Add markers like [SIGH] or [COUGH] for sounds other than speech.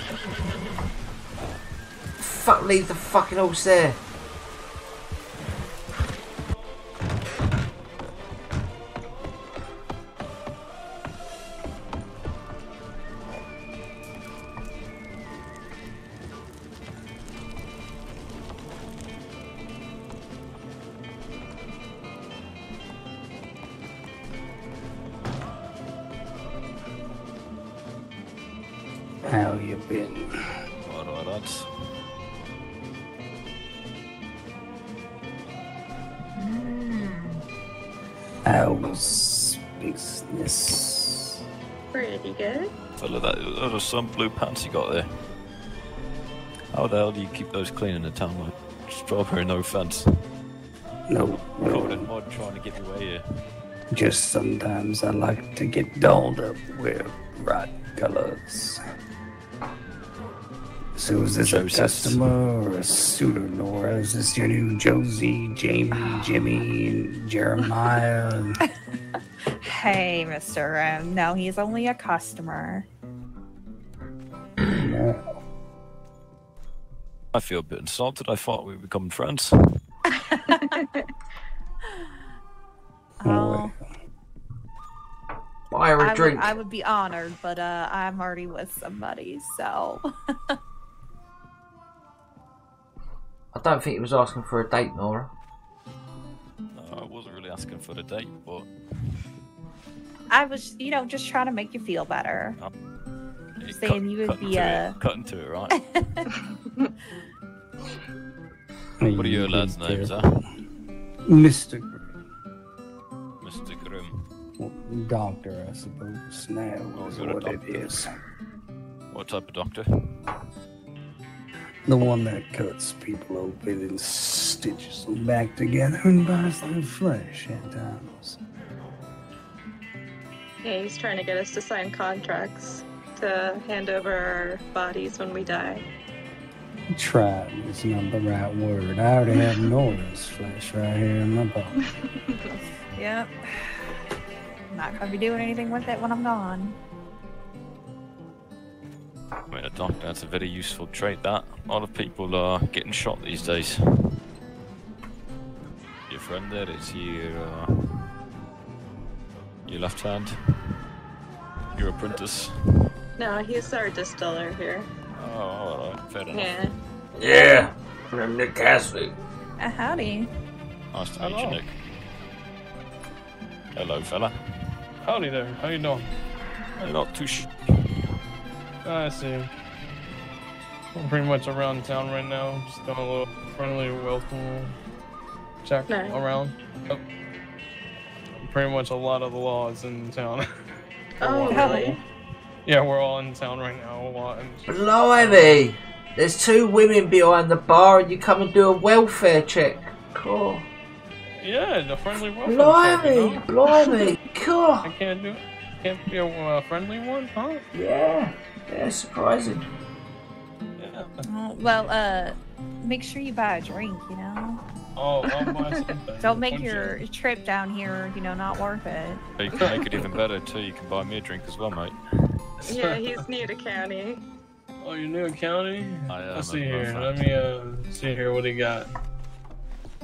Fuck, leave the fucking horse there. Some blue pants you got there. How the hell do you keep those clean in the town like strawberry? No offense. No, Covered in mud trying to get your way here. Just sometimes I like to get dolled up with bright colors. So is this a customer or a suitor, Nora? Is this your new Josie, Jamie, Jimmy, and Jeremiah? [LAUGHS] Hey, Mr. Um, no, he's only a customer. No. I feel a bit insulted. I thought we were becoming friends. [LAUGHS] Oh, Buy her a I would, drink. I would be honored, but uh, I'm already with somebody, so. [LAUGHS] I don't think he was asking for a date, Nora. No, I wasn't really asking for the date, but I was, you know, just trying to make you feel better. You Saying you would be into a. it, uh, cut into it, right? [LAUGHS] what are your lads' names, huh? Mr. Grim. Mr. Grim. Well, doctor, I suppose. Now Oh, is what it doctor. is. What type of doctor? The one that cuts people open and stitches them back together and buys their flesh at times. Yeah, he's trying to get us to sign contracts to hand over our bodies when we die. Tried is not the right word. I already have [LAUGHS] Nora's flesh right here in my pocket. [LAUGHS] Yep. Not gonna be doing anything with it when I'm gone. I mean, a doctor, that's a very useful trait, that. A lot of people are getting shot these days. Your friend there is your, uh, your left hand. Your apprentice. No, he's our distiller here. Oh, alright, fair enough. Yeah. Yeah, I'm Nick Cassidy. Uh, howdy. Nice to meet you, Nick. Hello, fella. Howdy there. How you doing? I'm not too sh- I see. I'm pretty much around town right now. Just doing a little friendly welcome check Nice. around. Yep. Pretty much a lot of the laws in town. [LAUGHS] Oh, really? Yeah, we're all in town right now a lot. And Blimey! There's two women behind the bar and you come and do a welfare check. Cool. yeah, the friendly welcome. check, you Blimey! know? Blimey! [LAUGHS] Cool! I can't do it. Can't be a uh, friendly one, huh? Yeah. Yeah, surprising. Yeah. Well, uh, make sure you buy a drink, you know? Oh, I'll buy something. Don't make your of- trip down here, you know, not worth it. You can make it even better, too. You can buy me a drink as well, mate. [LAUGHS] Yeah, he's new to county. Oh, you're new to county? I am, Let's see here. of Let me uh see here what he got.